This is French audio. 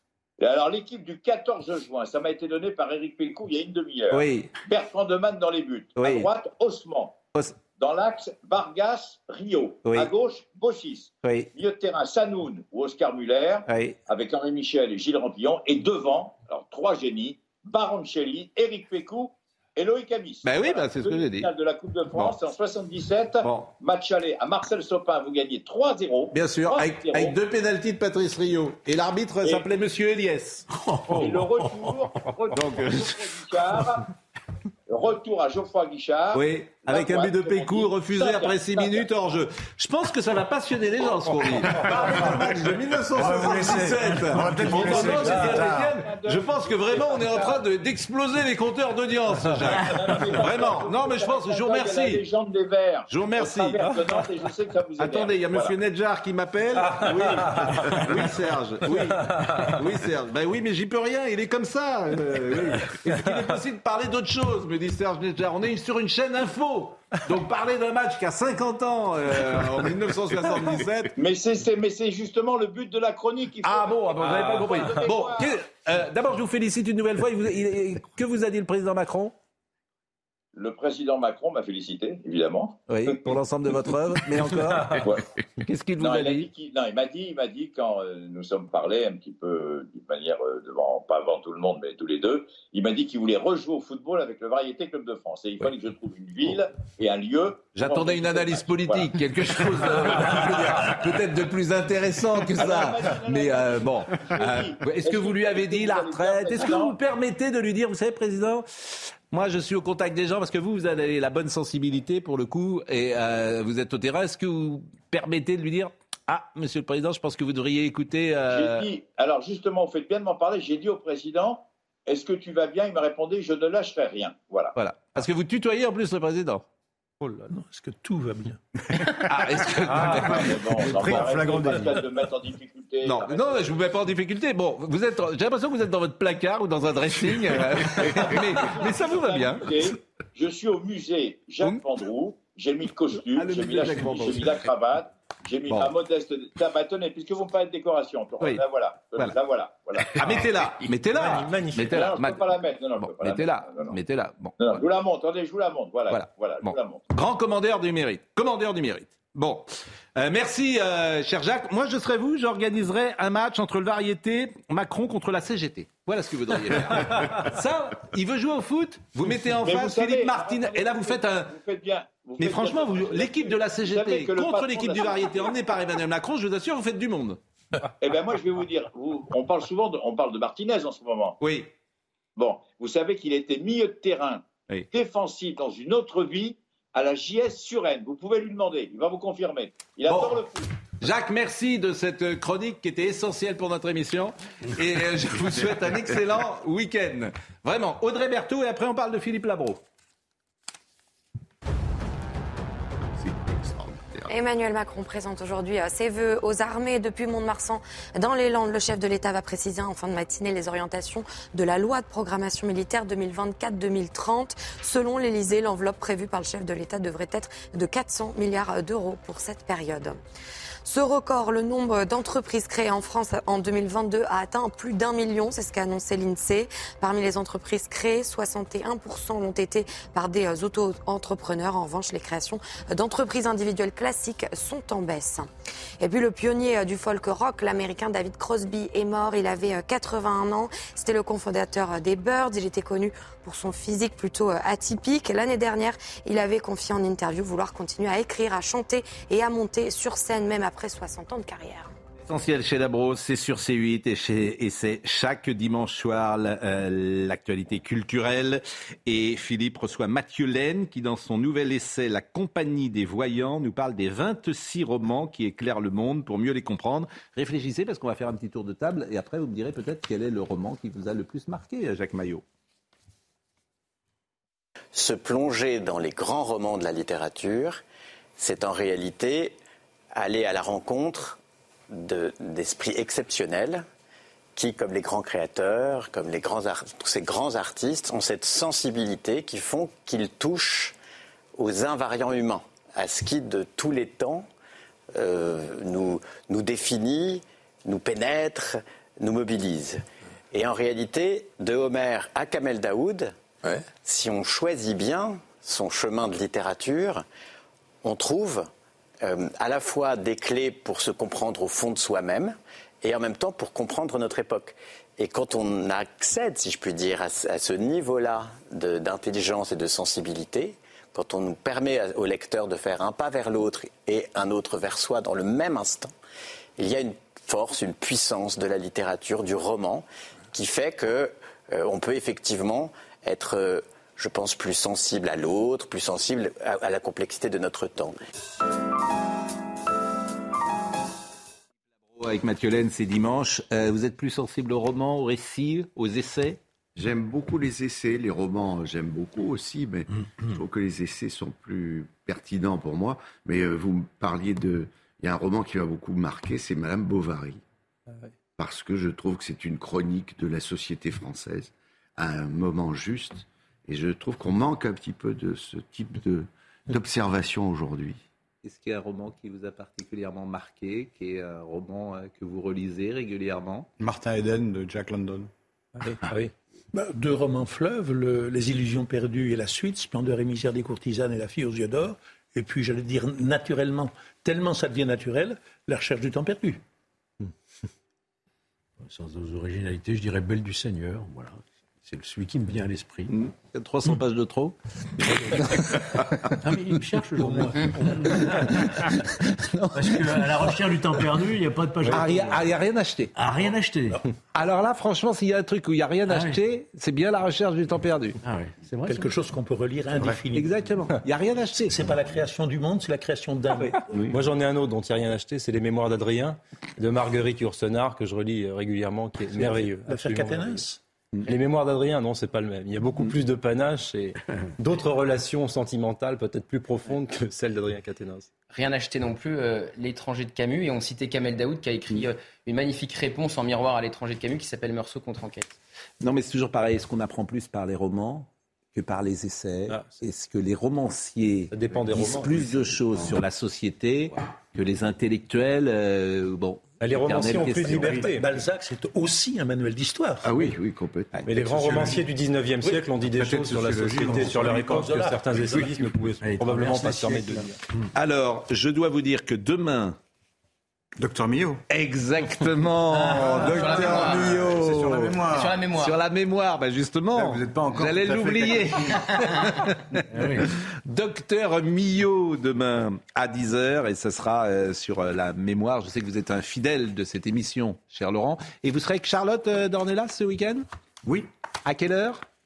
alors, l'équipe du 14 juin, ça m'a été donné par Éric Pécou il y a une demi-heure. Oui. Bertrand Demann dans les buts. À droite, Osman. Os- Dans l'axe, Vargas, Rio. Oui. À gauche, Bossis. Milieu de terrain, Sanoun ou Oscar Muller. Avec Henri Michel et Gilles Rampillon. Et devant, alors trois génies, Baroncelli, Éric Pécou et Loïc Amis. Ben oui, ben, c'est ce que j'ai dit. De la Coupe de France en 77. Bon. Match aller à Marcel Sopin, vous gagnez 3-0. Bien sûr, avec, 3-0. avec deux pénalties de Patrice Rio. Et l'arbitre s'appelait Monsieur Eliès. Et le retour, retour Donc, euh, à Geoffroy Guichard, retour à Geoffroy Guichard. Oui, avec un but de Pécou refusé après 6 minutes hors jeu. Je pense que ça va passionner les gens, ce qu'on dit. De 1977. On va peut-être vous Au laisser. moment de Ah, Saint-Étienne, Je pense que vraiment, on est en train de- d'exploser les compteurs d'audience, Jacques. Vraiment. Non, mais je pense, je vous remercie. Je vous remercie. Attendez, il y a. Monsieur Nedjar qui m'appelle. Oui, oui Serge. Oui, oui Serge. Ben oui, mais j'y peux rien. Il est comme ça. Euh, oui. Est-ce qu'il est possible de parler d'autre chose Me dit Serge Nedjar. On est sur une chaîne info. Donc parler d'un match qui a 50 ans euh, en 1977. Mais c'est mais c'est justement le but de la chronique. il faut- Ah bon, ah bon, vous n'avez pas compris. Ah, Bon, mémoire. que- euh, d'abord, je vous félicite une nouvelle fois. Que vous a dit le président Macron? Le président Macron m'a félicité, évidemment. Oui, pour l'ensemble de votre œuvre, mais encore. Ouais. Qu'est-ce qu'il vous Non, a il dit qu'il- non, il m'a dit, il m'a dit quand euh, nous sommes parlé un petit peu d'une manière euh, devant, pas devant tout le monde, mais tous les deux, il m'a dit qu'il voulait rejouer au football avec le Variété Club de France. Et il fallait que je trouve une ville et un lieu. J'attendais une analyse politique, quelque chose peut-être de plus intéressant que ça. Mais euh, bon, euh, est-ce que vous lui avez dit la retraite? Est-ce que vous vous permettez de lui dire, vous savez, président, moi je suis au contact des gens parce que vous, vous avez la bonne sensibilité pour le coup et euh, vous êtes au terrain. Est-ce que vous permettez de lui dire, ah, Monsieur le Président, je pense que vous devriez écouter. euh, J'ai dit, alors justement, vous faites bien de m'en parler. J'ai dit au président, est-ce que tu vas bien? Il m'a répondu, je ne lâcherai rien. Voilà. Voilà, parce que vous tutoyez en plus le président. Oh là, non, est-ce que tout va bien Ah, est-ce que... Ah, mais bon, on Pris va en arrêter, flagrant délit. Pascal, de mettre en difficulté. Non, non, je vous mets pas en difficulté. Bon, vous êtes, j'ai l'impression que vous êtes dans votre placard ou dans un dressing, euh, mais, mais ça vous va bien. Je suis au musée Jacques Vendroux. J'ai mis le costume, Ah, j'ai mis, la mis la cravate, j'ai mis Bon. ma modeste. Tenez, puisque vous me parlez de décoration, Oui. là voilà, Voilà. là voilà, voilà. Ah, mettez-la, mettez-la, Magnifique. mettez-la. Non, je peux pas la mettre. Non, non, je peux pas la Mettez-la, mettez-la. Bon. Non, non, je vous la montre. Attendez, je vous la montre. Voilà, Voilà. voilà, je Bon. vous la montre. Grand commandeur du mérite. Commandeur du mérite. Bon. Euh, merci, euh, cher Jacques. Moi, je serai vous, j'organiserai un match entre le variété Macron contre la CGT. Voilà ce que vous devriez faire. Ça, il veut jouer au foot, vous mettez en Mais face savez, Philippe Martin, et là, vous faites un. Vous faites bien. vous Mais faites franchement, l'équipe de la CGT contre l'équipe du variété emmenée par Emmanuel Macron, je vous assure, vous faites du monde. Eh bien, moi, je vais vous dire, vous- on parle souvent de, on parle de Martinez en ce moment. Oui. Bon, vous savez qu'il était milieu de terrain Oui. défensif dans une autre vie à la JS Suresnes. Vous pouvez lui demander, il va vous confirmer. Il Bon. adore le foot. Jacques, merci de cette chronique qui était essentielle pour notre émission. Et euh, je vous souhaite un excellent week-end. Vraiment, Audrey Berthaud, et après on parle de Philippe Labro. Emmanuel Macron présente aujourd'hui euh, ses vœux aux armées depuis Mont-de-Marsan. Dans les Landes, le chef de l'État va préciser en fin de matinée les orientations de la loi de programmation militaire 2024-2030. Selon l'Élysée, l'enveloppe prévue par le chef de l'État devrait être de 400 milliards d'euros pour cette période. Ce record, le nombre d'entreprises créées en France en 2022 a atteint plus d'un million, c'est ce qu'a annoncé l'INSEE. Parmi les entreprises créées, 61% l'ont été par des euh, auto-entrepreneurs. En revanche, les créations d'entreprises individuelles classiques sont en baisse. Et puis le pionnier euh, du folk rock, l'américain David Crosby, est mort. Il avait 81 ans. C'était le cofondateur des Birds. Il était connu pour son physique plutôt atypique. L'année dernière, il avait confié en interview vouloir continuer à écrire, à chanter et à monter sur scène même après 60 ans de carrière. Essentiel chez Labro, c'est sur C8 et, et c'est chaque dimanche soir euh, l'actualité culturelle. Et Philippe reçoit Mathieu Laine qui, dans son nouvel essai La compagnie des voyants, nous parle des 26 romans qui éclairent le monde pour mieux les comprendre. Réfléchissez parce qu'on va faire un petit tour de table et après vous me direz peut-être quel est le roman qui vous a le plus marqué, Jacques Maillot. Se plonger dans les grands romans de la littérature, c'est en réalité aller à la rencontre d'esprits exceptionnels qui, comme les grands créateurs, comme les grands tous ces grands artistes, ont cette sensibilité qui font qu'ils touchent aux invariants humains, à ce qui, de tous les temps, euh, nous, nous définit, nous pénètre, nous mobilise. Et en réalité, de Homère à Kamel Daoud, si on choisit bien son chemin de littérature, on trouve euh, à la fois des clés pour se comprendre au fond de soi-même et en même temps pour comprendre notre époque. Et quand on accède, si je puis dire, à, ce niveau-là d'intelligence et de sensibilité, quand on nous permet au lecteur de faire un pas vers l'autre et un autre vers soi dans le même instant, il y a une force, une puissance de la littérature, du roman, qui fait que euh, on peut effectivement être euh, je pense, plus sensible à l'autre, plus sensible à, la complexité de notre temps. Avec Mathieu Laine, c'est dimanche. Euh, vous êtes plus sensible aux romans, aux récits, aux essais? J'aime beaucoup les essais, les romans, j'aime beaucoup aussi, mais je trouve que les essais sont plus pertinents pour moi. Mais euh, vous me parliez de. Il y a un roman qui m'a beaucoup marqué, c'est Madame Bovary. Ah Parce que je trouve que c'est une chronique de la société française à un moment juste et je trouve qu'on manque un petit peu de ce type d'observation aujourd'hui. Est-ce qu'il y a un roman qui vous a particulièrement marqué, qui est un roman euh, que vous relisez régulièrement? Martin Eden de Jack London. Ah oui. Bah, deux romans fleuves, Les illusions perdues et la suite, Splendeur et misère des courtisanes et La fille aux yeux d'or. Et puis, j'allais dire naturellement, tellement ça devient naturel, La recherche du temps perdu. Sans originalité, je dirais Belle du Seigneur. Voilà. C'est celui qui me vient à l'esprit. 300 mmh. pages de trop Ah, mais il me cherche aujourd'hui. Parce qu'à la recherche du temps perdu, il n'y a pas de page. Ah, il n'y a, rien acheté. Ah, rien acheté. Alors là, franchement, s'il y a un truc où il n'y a rien ah acheté, c'est bien la recherche du temps perdu. Ah oui, c'est vrai. Quelque chose qu'on peut relire indéfiniment. Exactement. Il n'y a rien acheté. C'est pas la création du monde, c'est la création d'âme. Moi, j'en ai un autre dont il n'y a rien acheté, c'est Les Mémoires d'Adrien, de Marguerite Yourcenar, que je relis régulièrement, qui est merveilleux. L'affaire Caténins les mémoires d'Adrien, non, c'est pas le même. Il y a beaucoup plus de panache et d'autres relations sentimentales peut-être plus profondes que celles d'Adrien Caténas. Rien acheté non plus, euh, L'étranger de Camus. Et on citait Kamel Daoud qui a écrit euh, une magnifique réponse en miroir à l'étranger de Camus qui s'appelle Meursault contre enquête. Non, mais c'est toujours pareil. Est-ce qu'on apprend plus par les romans que par les essais? Ah, Est-ce que les romanciers disent plus de choses sur la société que les intellectuels euh, Bon, les romanciers ont plus de liberté. Balzac, c'est aussi un manuel d'histoire. Ah oui, oui, complètement. Mais les grands romanciers du 19e siècle ont dit des choses sur la société, sur leur époque, que certains essayistes ne pouvaient probablement pas se permettre de dire. Alors, je dois vous dire que demain, Docteur Millot. Exactement, ah, Docteur Millot. Sur la mémoire. Sur la mémoire. Sur la mémoire, ben justement. vous n'êtes pas encore. J'allais l'oublier. Ah Docteur Millot demain à 10h et ce sera euh, sur euh, la mémoire. Je sais que vous êtes un fidèle de cette émission, cher Laurent. Et vous serez avec Charlotte euh, Dornelas ce week-end? Oui. À quelle heure?